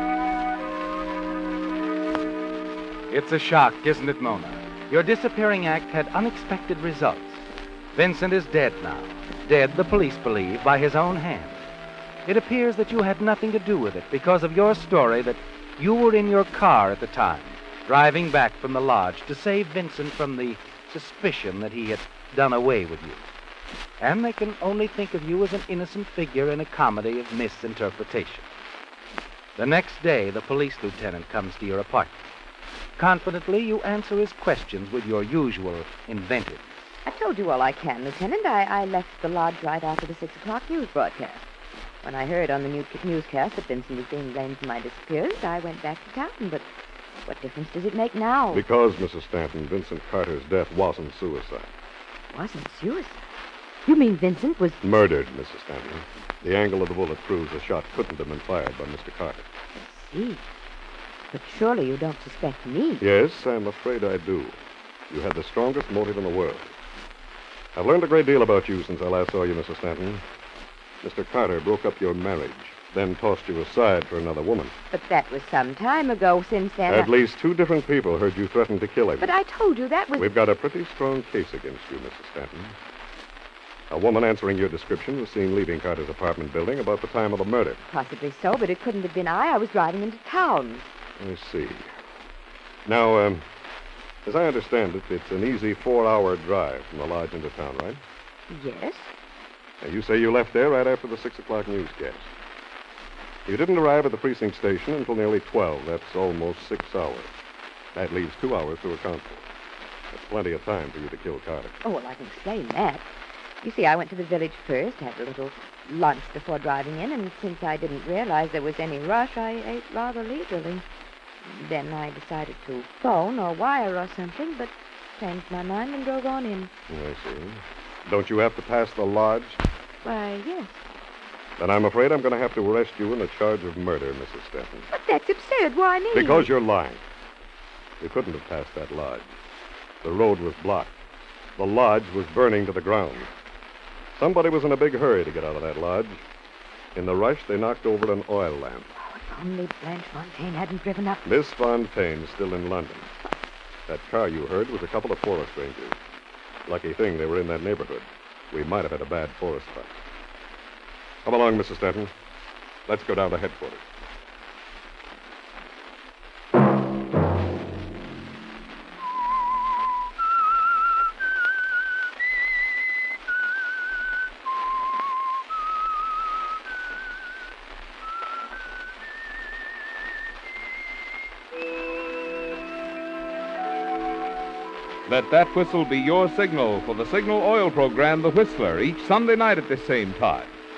It's a shock, isn't it, Mona? Your disappearing act had unexpected results. Vincent is dead now. Dead, the police believe, by his own hand. It appears that you had nothing to do with it because of your story that you were in your car at the time, driving back from the lodge to save Vincent from the suspicion that he had done away with you. And they can only think of you as an innocent figure in a comedy of misinterpretation. The next day, the police lieutenant comes to your apartment. Confidently, you answer his questions with your usual inventiveness. I told you all I can, Lieutenant. I, I left the lodge right after the six o'clock news broadcast. When I heard on the new, newscast that Vincent was being blamed for my disappearance, I went back to town. But what difference does it make now? Because, Mrs. Stanton, Vincent Carter's death wasn't suicide. Wasn't suicide. You mean Vincent was Murdered, Mrs. Stanton. The angle of the bullet proves the shot couldn't have been fired by Mr. Carter. I see? But surely you don't suspect me. Yes, I'm afraid I do. You had the strongest motive in the world. I've learned a great deal about you since I last saw you, Mrs. Stanton. Mr. Carter broke up your marriage, then tossed you aside for another woman. But that was some time ago. Since then, I- At least two different people heard you threaten to kill him. But I told you that was. We've got a pretty strong case against you, Mrs. Stanton. A woman answering your description was seen leaving Carter's apartment building about the time of the murder. Possibly so, but it couldn't have been I. I was driving into town. I see. Now, um, as I understand it, it's an easy four-hour drive from the lodge into town, right? Yes. Now, you say you left there right after the six o'clock newscast. You didn't arrive at the precinct station until nearly 12. That's almost six hours. That leaves two hours to account for. That's plenty of time for you to kill Carter. Oh, well, I can explain that. You see, I went to the village first, had a little lunch before driving in, and since I didn't realize there was any rush, I ate rather leisurely. Then I decided to phone or wire or something, but changed my mind and drove on in. I see. Don't you have to pass the lodge? Why, yes. Then I'm afraid I'm going to have to arrest you in the charge of murder, Mrs. Stanton. But that's absurd. Why me? Because you're lying. You couldn't have passed that lodge. The road was blocked. The lodge was burning to the ground. Somebody was in a big hurry to get out of that lodge. In the rush, they knocked over an oil lamp. Only Blanche Fontaine hadn't driven up. Miss Fontaine's still in London. That car you heard was a couple of forest rangers. Lucky thing they were in that neighborhood. We might have had a bad forest fire. Come along, Mrs. Stanton. Let's go down to headquarters. Let that whistle be your signal for the Signal Oil program, The Whistler, each Sunday night at this same time.